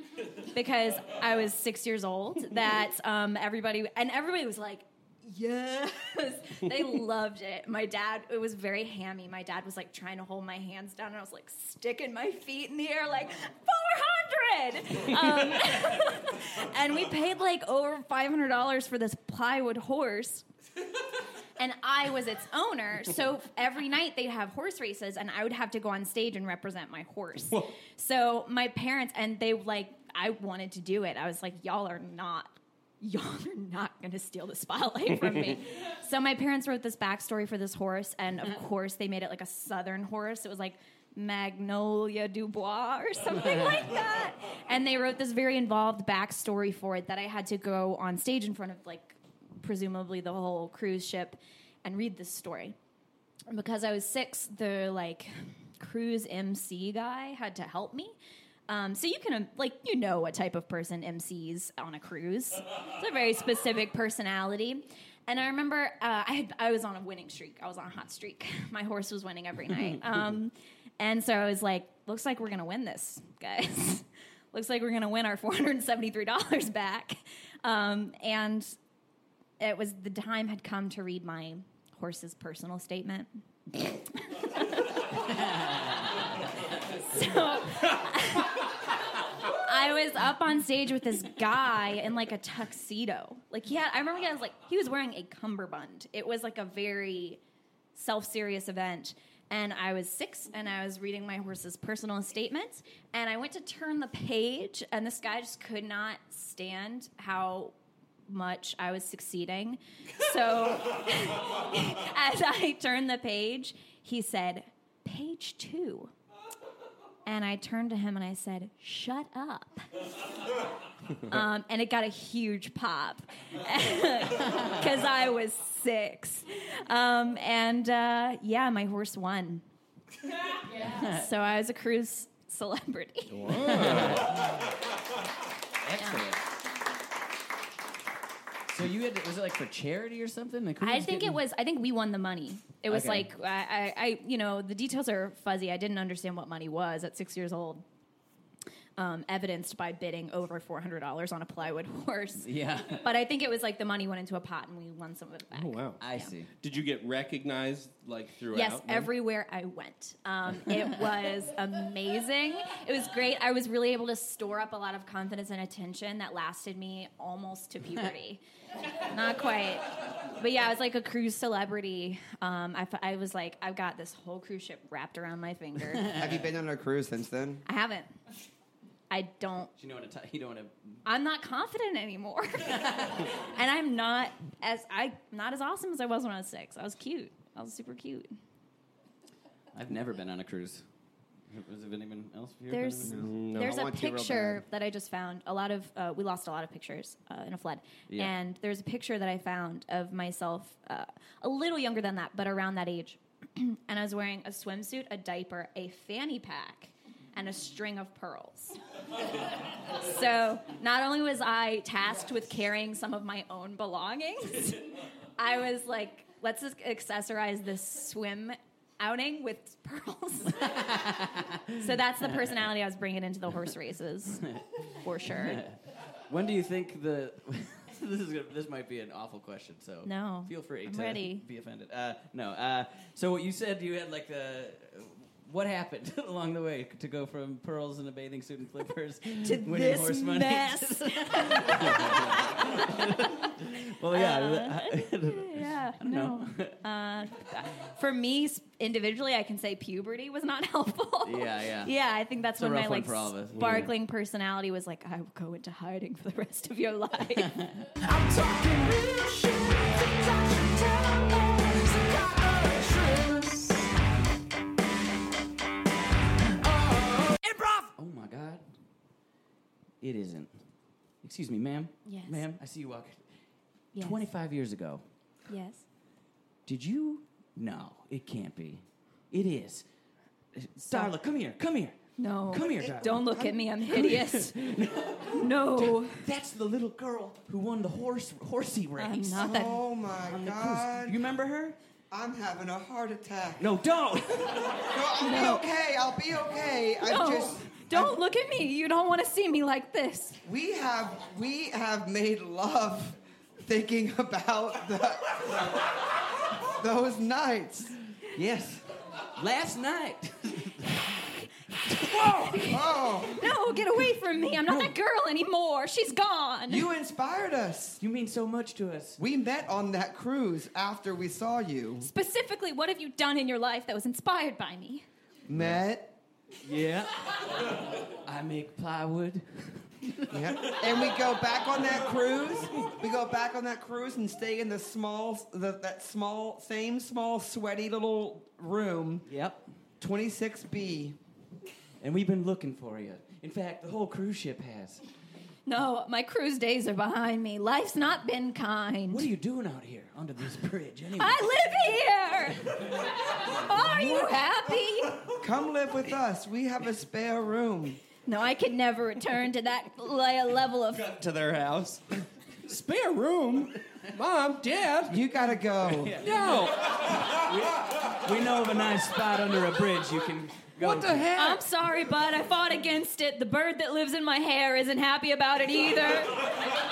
because I was six years old that um, everybody and everybody was like, yes, they loved it. My dad, it was very hammy. My dad was like trying to hold my hands down, and I was like sticking my feet in the air, like four hundred. Um, and we paid like over five hundred dollars for this plywood horse and I was its owner. So every night they'd have horse races, and I would have to go on stage and represent my horse. So my parents and they like I wanted to do it. I was like, y'all are not. Y'all are not going to steal the spotlight from me. so my parents wrote this backstory for this horse, and of course they made it like a southern horse. It was like Magnolia Dubois or something like that. And they wrote this very involved backstory for it that I had to go on stage in front of like presumably the whole cruise ship and read this story. And because I was six, the like cruise MC guy had to help me. Um, so you can um, like you know what type of person MCs on a cruise. It's a very specific personality. And I remember uh, I had I was on a winning streak. I was on a hot streak. My horse was winning every night. Um, and so I was like, looks like we're gonna win this, guys. looks like we're gonna win our four hundred seventy three dollars back. Um, and it was the time had come to read my horse's personal statement. so I was up on stage with this guy in like a tuxedo. Like he had I remember he was like he was wearing a cummerbund. It was like a very self serious event. And I was six and I was reading my horse's personal statement. And I went to turn the page, and this guy just could not stand how much I was succeeding. So as I turned the page, he said, Page two. And I turned to him and I said, Shut up. um, and it got a huge pop because I was six. Um, and uh, yeah, my horse won. So I was a cruise celebrity. Excellent. So you had was it like for charity or something? Like, who I think getting- it was. I think we won the money. It was Okay. like I, I, I, you know, the details are fuzzy. I didn't understand what money was at six years old. um, evidenced by bidding over four hundred dollars on a plywood horse. Yeah. But I think it was like the money went into a pot and we won some of it back. Oh wow! I see. Did you get recognized like throughout? Yes, then? everywhere I went. Um, it was amazing. It was great. I was really able to store up a lot of confidence and attention that lasted me almost to puberty. Not quite. But yeah, I was like a cruise celebrity. Um, I, f- I was like, I've got this whole cruise ship wrapped around my finger. Have you been on a cruise since then? I haven't. I don't. You don't want to. You don't want I'm not confident anymore, and I'm not as I not as awesome as I was when I was six. I was cute. I was super cute. to. I've never been on a cruise. Has there been anyone else here? been There's on a cruise? there's Mm, I a want to real picture that I just found. A lot of uh, we lost a lot of pictures uh, in a flood, Yeah. and there's a picture that I found of myself uh, a little younger than that, but around that age, and I was wearing a swimsuit, a diaper, a fanny pack, and a string of pearls. so not only was I tasked with carrying some of my own belongings, I was like, let's just accessorize this swim. Outing with pearls. So that's the personality I was bringing into the horse races, for sure. When do you think the? this is gonna, this might be an awful question. So No. feel free I'm to ready. be offended. Uh, no. Uh, so what you said you had like the. What happened along the way to go from pearls and a bathing suit and flippers To winning this horse money? mess. well, yeah. yeah, no. Uh, no. Uh, for me s- individually, I can say puberty was not helpful. Yeah, yeah. Yeah, I think that's a when my rough one like for all of us. Yeah. sparkling personality was like, I will go into hiding for the rest of your life. I'm talking real shit. Things I should tell a man. So got a truth. Oh my God. It isn't. Excuse me, ma'am. Yes. Ma'am, I see you walking. yes. 25 years ago, Yes. did you? No, it can't be. It is. Darla, come here. Come here. No. Come here, Darla. Don't look at me. I'm hideous. no. That's the little girl who won the horse horsey race. I'm not that. Oh my on the cruise. god! Do you remember her? I'm having a heart attack. No, don't. No, I'll be okay. I'll be okay. No. I'm just. Don't look at me. You don't want to see me like this. We have we have made love thinking about the, those nights. yes. Last night. Oh, No, get away from me. I'm not that girl anymore. She's gone. you inspired us. You mean so much to us. We met on that cruise after we saw you. Specifically, what have you done in your life that was inspired by me? Met. Yeah. I make plywood. Yep. And we go back on that cruise. We go back on that cruise and stay in the small, the, that small, same small, sweaty little room, Yep. 26B. And we've been looking for you. In fact, the whole cruise ship has. No, my cruise days are behind me. Life's not been kind. What are you doing out here under this bridge anyway? I live here. Are you happy? Come live with us. We have a spare room. No, I could never return to that le- level of. to their house. Spare room, mom, dad. You gotta go. No, we know of a nice spot under a bridge you can go. what the to. heck? I'm sorry, bud. I fought against it. The bird that lives in my hair isn't happy about it either.